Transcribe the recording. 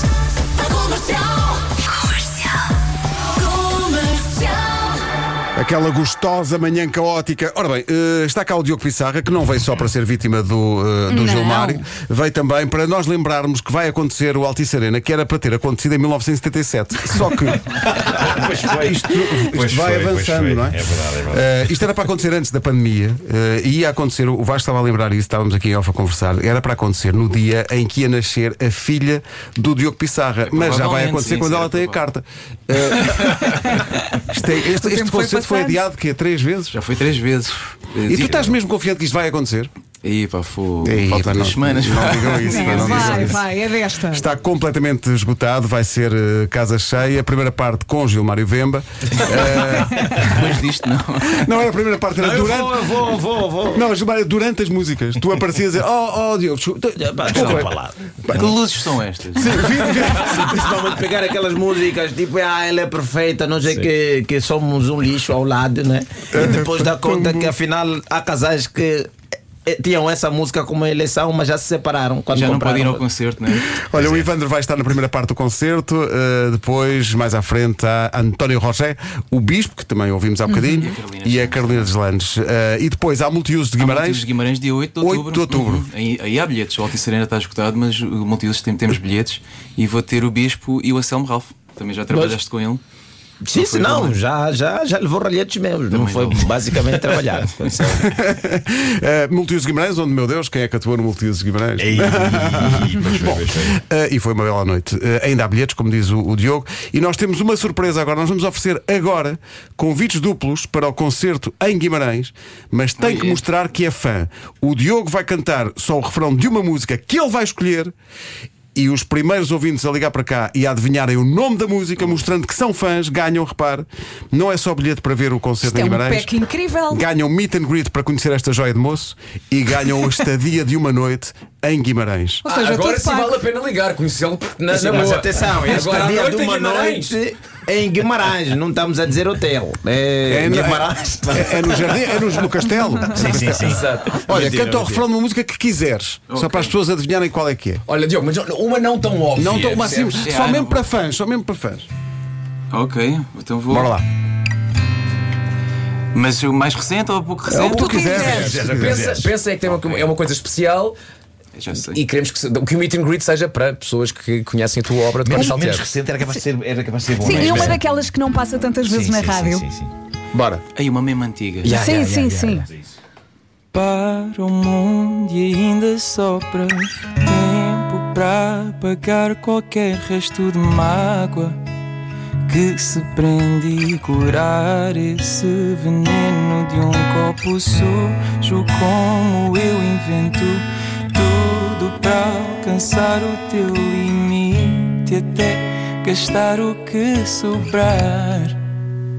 Aquela gostosa manhã caótica. Ora bem, eh, está cá o Diogo Pissarra, que não veio só para ser vítima do, eh, do Não. Gilmário, veio também para nós lembrarmos que vai acontecer o Altice Arena, que era para ter acontecido em 1977. Só que Pois foi. isto, isto Pois vai foi, pois avançando, foi. não é? É verdade, é verdade. Eh, isto era para acontecer antes da pandemia eh, e ia acontecer, o Vasco estava a lembrar isso, estávamos aqui em off a conversar, era para acontecer no dia em que ia nascer a filha do Diogo Pissarra, mas já vai provavelmente, acontecer sim, quando será é ela tem a carta. Eh, isto é- este este tempo foi concerto foi passando. adiado que é três vezes. Já foi três vezes. E tu estás mesmo confiante que isto vai acontecer? Aí, pá, foi. Ei, Falta pá, duas É, não- semanas. não digam isso, É, pá, não digam vai, isso. vai, é desta. Está completamente esgotado, vai ser eh, casa cheia. Primeira parte com Gilmário Vemba. Depois disto, não. Não era a primeira parte, era durante. vou, vou, vou. Não, Gilmário, durante as músicas, tu aparecias a dizer: Oh, oh, Diogo, desculpa. Desculpa lá. Que luzes são estas? Principalmente pegar aquelas músicas tipo, ah, ela é perfeita, não sei que, que somos um lixo ao lado, né? E depois dá conta que afinal há casais que eh, tinham essa música como eleição, mas já se separaram quando Já não compraram. podem ir ao concerto, não é? Olha, o Ivandro vai estar na primeira parte do concerto. eh, depois, mais à frente, há António Roché, o Bispo, que também ouvimos há bocadinho, e a Carolina Deslandes. Eh, e depois Uhum. há Multiuso de Multiusos Guimarães. de Guimarães, dia 8 de 8 outubro. de outubro. Uhum. Aí, aí há bilhetes. O Altice Arena está esgotado, mas o Multiusos tem, temos bilhetes. E vou ter o Bispo e o Anselmo Ralph. Também já trabalhaste com ele. Sim, sim, não, já, já, já levou ralhetes mesmo, não foi basicamente trabalhar. Eh, Multiuso de Guimarães, onde, meu Deus, quem é que atuou no Multiuso de Guimarães? Ei, pois foi, pois foi. Eh, e foi uma bela noite. Eh, ainda há bilhetes, como diz o, o Diogo. E nós temos uma surpresa agora. Nós vamos oferecer agora convites duplos para o concerto em Guimarães, mas tem que mostrar que é fã. O Diogo vai cantar só o refrão de uma música que ele vai escolher. E os primeiros ouvintes a ligar para cá e a adivinharem o nome da música, mostrando que são fãs, ganham, repare. Não é só bilhete para ver o concerto Isto é em um Guimarães. pack incrível. Ganham meet and greet para conhecer esta joia de moço e ganham a estadia de uma noite em Guimarães. Ou seja, agora tudo sim pago. vale a pena ligar, conhecê-lo na, Sim, na mas boa. atenção, é agora à estadia noite de em uma Guimarães. noite em Guimarães, não estamos a dizer hotel. É, É, em não, é- Guimarães. É, é no jardim, é no, no castelo. Sim, sim, sim. Olha, Mentira, canta o mentira. refrão de uma música que quiseres, só para as pessoas adivinharem qual é que é. Olha, Diogo, mas uma não tão óbvia. Não estou uma assim, percebes? só É, mesmo não- para fãs, só mesmo para fãs. Ok, então vou. Bora lá. Mas o mais recente ou o pouco É recente? que tu quiseres. Pensa, pensa é que tem uma, é uma coisa especial Já sei. e queremos que, se- que o meet and greet seja para pessoas que conhecem a tua obra de Conas Menos, menos Salteiro. recente era capaz de ser, era capaz de ser bom. Sim, não é uma daquelas que não passa tantas vezes Sim, na sim, rádio. Sim, sim, sim. Bora. Aí uma meme antiga. Sim, sim, sim. Para o mundo e ainda sopra tempo para apagar qualquer resto de mágoa que se prende e curar esse veneno de um copo sujo como eu invento tudo para alcançar o teu limite até gastar o que sobrar.